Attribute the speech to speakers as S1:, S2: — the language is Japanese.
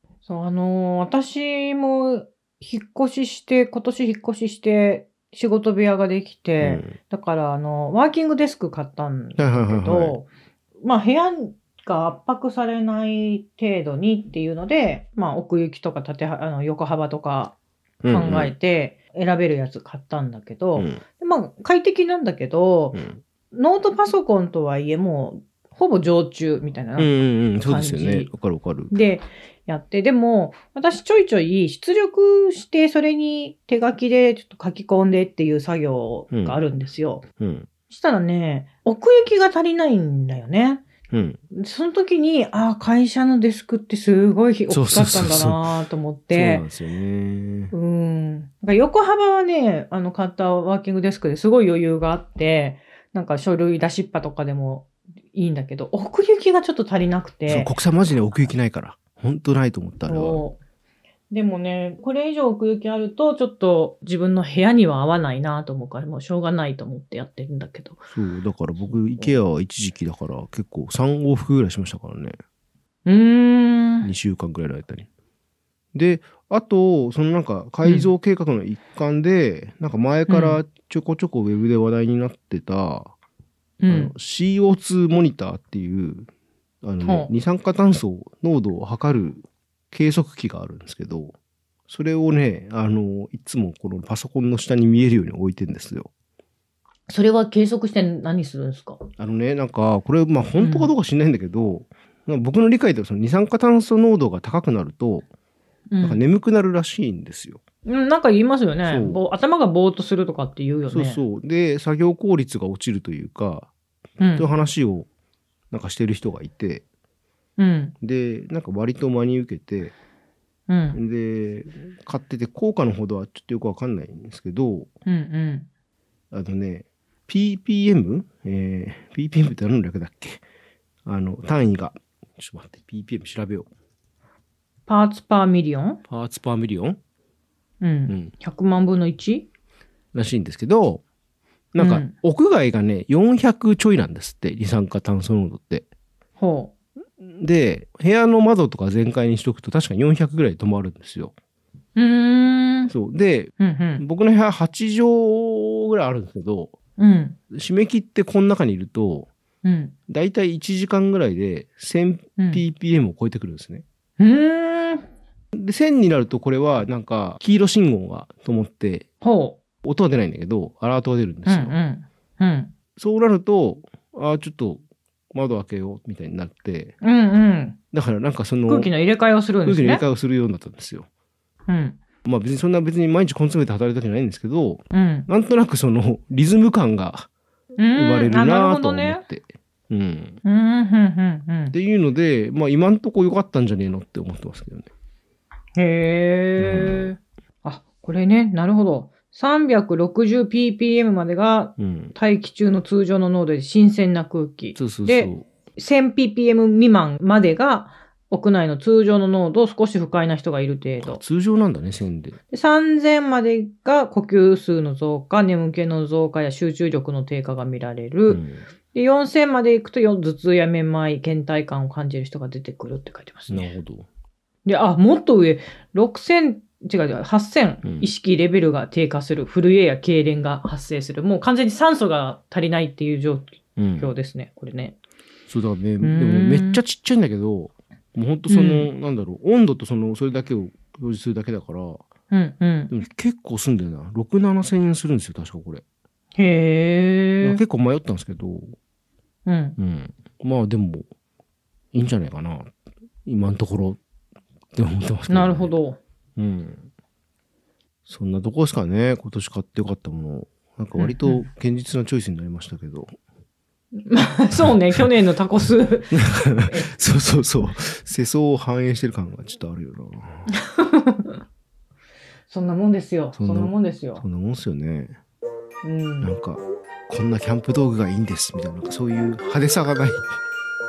S1: そう、あのー私も引っ越しして、今年引っ越しして、仕事部屋ができて、だから、あの、ワーキングデスク買ったん
S2: うん、はいはい
S1: け
S2: はいはい。
S1: ど、まあ部屋が圧迫されない程度にっていうので、まあ奥行きとか縦はあの横幅とか
S2: う
S1: 考
S2: んうん
S1: えて選べるやつ買ったんだけ
S2: う
S1: ど、
S2: ん
S1: でまあ快適なんだけど
S2: う、ん
S1: ノートパソコンとはいえもうほぼ常駐みたいな。
S2: うんうんうん、そうですよ
S1: 感
S2: ね
S1: じ。
S2: わかるわかる。
S1: で、やって、でも、私ちょいちょい出力して、それに手書きでちょっと書き込んでっていう作業があるんですよ。
S2: うん。
S1: したらね、奥行きが足りないんだよね。
S2: うん。
S1: その時に、ああ、会社のデスクってすごい大
S2: そう
S1: き
S2: そ
S1: か
S2: う
S1: った
S2: そ
S1: ん
S2: うそう
S1: だなーと思っ
S2: そうな
S1: て
S2: ん。ですよね
S1: う。ん。なんか横幅はね、あの、買ったワーキングデスクですごい余裕があって、なんか書類出しっぱとかでもいいんだけど、奥行きがちょっと足りなく
S2: そう、
S1: て。
S2: 国産マジで奥行きないから。本当ないと思った、あれは。
S1: そうでもね、これ以上奥行きあると、ちょっと自分の部屋には合わないなと思うから、もうしょうがないと思ってやってるんだけど。
S2: そう、だから僕、IKEA は一時期だから結構3往復ぐらいしましたからね。
S1: うーん。
S2: 2週間ぐらいの間に。で、あと、そのなんか改造計画の一環で、なんか前からちょこちょこウェブで話題になってた、
S1: う
S2: あの
S1: ん。
S2: CO2 モニターっていう、あのね
S1: ほう
S2: 二酸化炭素濃度を測る計測器があるんですけど、それをね、あの、いつもこのパソコンの下に見えるように置いてんですよ。
S1: それは計測して何するんですか
S2: あのね、なんか、これ、まあ、本当かどうか知んないんだけど、なんか僕の理解ではその二酸化炭素濃度が高くなると、
S1: う
S2: なんか
S1: ん。
S2: 眠くなるらしいんですよ。
S1: うんなんか言いますよね。
S2: そう
S1: ぼ頭がぼーっとするとかって言うよね。
S2: そうそう。で、作業効率が落ちるというか、
S1: う。
S2: というん話を、なんかしてる人がいて、
S1: うん。
S2: で、なんか割と真に受けて、
S1: うん。
S2: で買ってて効果のほどはちょっとよくわかんないんですけど
S1: うん。うん。
S2: あのね PPM、えー PPM って何の略だっけあの単位がちょっと待って PPM 調べよう
S1: パーツパーミリオン
S2: パーツパーミリオン、
S1: う。
S2: うんん、
S1: 100万分の 1?
S2: らしいんですけどなん
S1: う
S2: か
S1: ん
S2: 屋外がね400ちょいなんですって二酸化炭素濃度って。
S1: ほ
S2: で部屋の窓とか全開にしとくと確か400ぐらいで止まるんですよ。
S1: う。うーん。
S2: そうで
S1: うん。うん。
S2: 僕の部屋8畳ぐらいあるんですけど
S1: うん。
S2: 締め切ってこの中にいると
S1: うん。
S2: 大体1時間ぐらいで 1000ppm を超えてくるんですね。
S1: うーん。
S2: で、1000になるとこれはなんか黄色信号がと思って、
S1: ほ
S2: 音は出ないんだけど、アラートが出るんで
S1: う。う
S2: す
S1: ん。う
S2: よ。
S1: ん。うん。
S2: そうなると、ああ、ちょっと窓開けようみたいになって、
S1: うん。うん。
S2: だからなんかその
S1: 空気の入れ替えをするんで
S2: 空
S1: す
S2: 気の入れ
S1: ね
S2: 替。えをするようになったんですよ。
S1: うん。
S2: まあ別にそんな別に毎日コンソメで働いたわけじゃないんですけど、
S1: うん。
S2: なんとなくそのリズム感が
S1: 生
S2: 生まれるなと
S1: う
S2: 思
S1: ん
S2: って。うん。
S1: あなるほどね、うん、うん、うん
S2: っていうので、まあ今んとこ良かったんじゃねえのって思ってますけどね。
S1: うん。へえ。あ、これね、なるほど。360ppm までが
S2: うん。
S1: 大気中の通常の濃度で新鮮な空気。
S2: そうそうそう。
S1: で 1000ppm 未満までが屋内の通常の濃度を少し不快な人がいる程度。
S2: 通常なんだね、線で。
S1: で3000までが呼吸数の増加、眠気の増加や集中力の低下が見られる。
S2: うん
S1: で4000まで行くとよ頭痛やめまい、倦怠感を感じる人が出てくるって書いてますね。
S2: なるほど。
S1: で、あ、もっと上、6000、違う違う、8000、
S2: うん
S1: 意識レベルが低下する、震えや痙攣が発生する、もう完全に酸素が足りないっていう状
S2: うん、
S1: 況ですね、これね。
S2: そうだからね、でも
S1: ん
S2: ねめっちゃちっちゃいんだけど、もうほんとその、
S1: う
S2: なんだろう、温度とその、それだけを表示するだけだから、でも
S1: うんうん。
S2: 結構すんだよな。6、7千円するんですよ、確かこれ。
S1: へえ。
S2: 結構迷ったんですけど、
S1: うん。
S2: うん。まあでも、いいんじゃないかな。今のところ、って思ってますけね
S1: なるほ。ど。
S2: うん。そんなとこですかね、今年買ってよかったもの。なんか割と堅実なチョイスになりましたけど。
S1: そうね、去年のタコス。
S2: そうそうそう。世相を反映してる感がちょっとあるよな。
S1: そんなもんですよ。
S2: そ
S1: そ
S2: ん
S1: ん
S2: な
S1: なもんですよ
S2: そ。んなもんっすよね。
S1: う。
S2: なんんか、こんなキャンプ道具がいいんですみたいな、なんかそういう派手さがない。